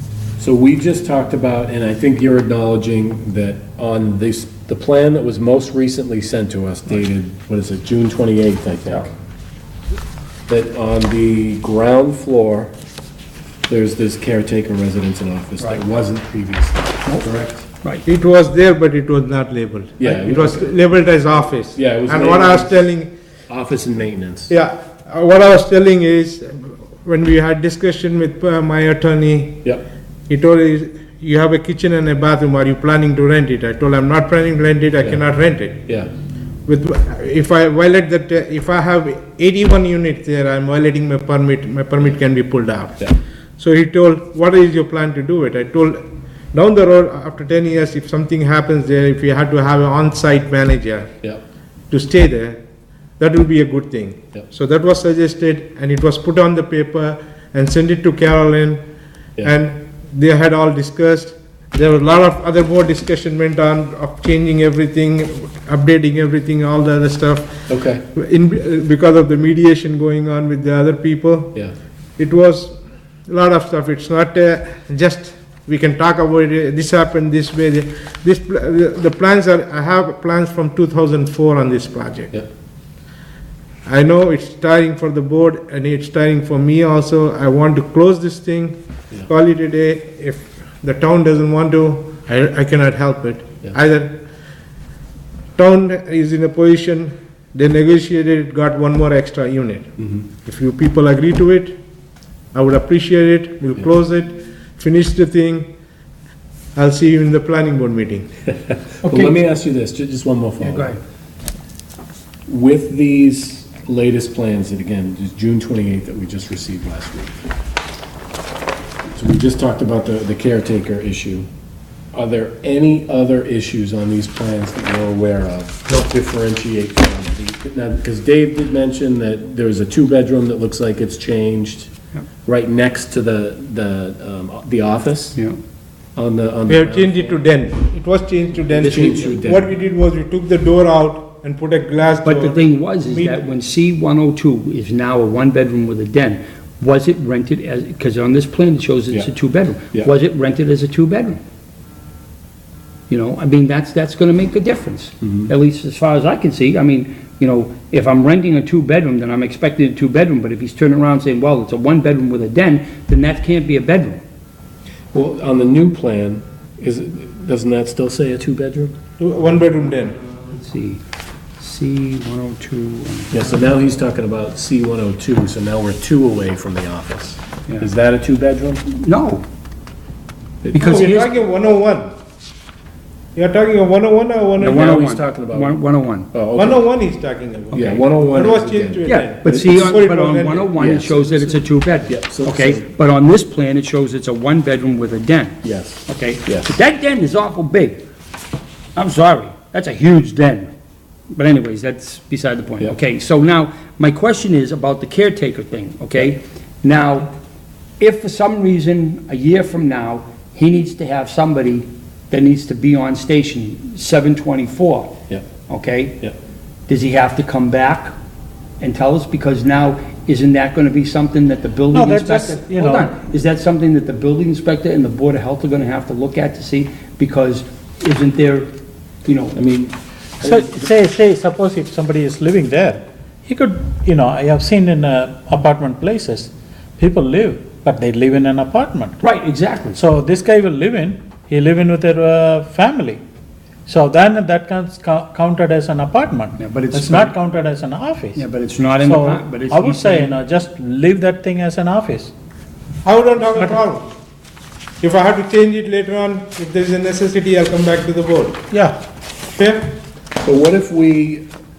So we just talked about, and I think you're acknowledging that on this, the plan that was most recently sent to us dated, what is it, June 28th, I think? That on the ground floor, there's this caretaker residence and office that Right. wasn't previously. Correct. right. It was there, but it was not labeled. Yeah, It was labeled as office. Yeah, it was And what I was labeled- telling, Office and maintenance. yeah, uh, what I was telling is, when we had discussion with uh, my attorney, Yep, he told us, you have a kitchen and a bathroom, are you planning to rent it? I told, I'm not planning to rent it, I cannot rent it. yeah. With, if I violate that, uh, if I have eighty-one units there, I'm violating my permit, my permit can be pulled out. Yeah. So he told, what is your plan to do it? I told, down the road, after ten years, if something happens there, if you had to have an on-site manager Yeah, to stay there, that will be a good thing. Yep. So that was suggested, and it was put on the paper and sent it to Carolyn, Yeah. and they had all discussed. There were a lot of other more discussion went on of changing everything, updating everything, all the other stuff. okay, In, because of the mediation going on with the other people yeah, it was a lot of stuff, it's not uh, just, we can talk about it, this happened this way, the- this, pl- uh, the the plans are, I have plans from 2004 on this project. yeah, I know it's tiring for the board, and it's tiring for me also, I want to close this thing, Yeah. call it a day, if the town doesn't want to, I, I cannot help it. Yeah. Either town is in a position, they negotiated, got one more extra unit. Mm-hmm. If you people agree to it, I would appreciate it, we'll close it, finish the thing, I'll see you in the planning board meeting. Well, let me ask you this, ju- just one more follow-up. go ahead. With these latest plans, and again, just June 28th that we just received last week. So we just talked about the the caretaker issue. Are there any other issues on these plans that you're aware of? No. Differentiate from the, now, because Dave did mention that there's a two-bedroom that looks like it's changed right next to the, the, um, the office? Yeah. On the, on We the. have changed it to den, it was changed to den. This changed to den. What we did was we took the door out and put a glass door. But the thing was, is Me- that when C-102 is now a one-bedroom with a den, was it rented as, because on this plan, it shows it's a Yeah. two-bedroom. Yeah. Was it rented as a two-bedroom? You know, I mean, that's, that's gonna make a difference, Mm-hmm. at least as far as I can see. I mean, you know, if I'm renting a two-bedroom, then I'm expecting a two-bedroom, but if he's turning around saying, well, it's a one-bedroom with a den, then that can't be a bedroom. Well, on the new plan, is, it doesn't that still say a two-bedroom? One bedroom den. Let's see, C-102, Yeah, so now he's talking about C one oh two, so now we're two away from the office. Yeah. Is that a two-bedroom? no. No, Because You're here's- talking 101. You're talking of 101 or the 101? one- 101. he's talking about- One- 101. Oh, okay. 101 he's talking about. Yeah, one oh one. That was changed to a Yeah, 10. but see, on- Before it but was on rented. 101, Yeah, it shows that it's a two-bed. Yeah, so- so- Okay, but on this plan, it shows it's a one-bedroom with a den, Yes. okay? Yes. But that den is awful big. I'm sorry, that's a huge den. But anyways, that's beside the point. Yeah. Okay, so now, my question is about the caretaker thing, okay? Now, if for some reason, a year from now, he needs to have somebody that needs to be on station 724, Yeah, okay? yeah. Does he have to come back and tell us? Because now, isn't that gonna be something that the No, building that's inspector? just, you Hold know- on. Is that something that the building inspector and the Board of Health are gonna have to look at to see? Because isn't there, you know, I mean, So, say, say, suppose if somebody is living there, he could, you know, I have seen in uh, apartment places, people live, but they live in an apartment. right, exactly. So this guy will live in, he live in with their uh, family. So then that counts cou- counted as an apartment. Yeah, but it's not counted as an office. Yeah, but it's not in the, So pa- but it's. I would he's say, you saying- know, just leave that thing as an office. I wouldn't have a problem. If I have to change it later on, if there's a necessity, I'll come back to the board. Yeah. Okay? but what if we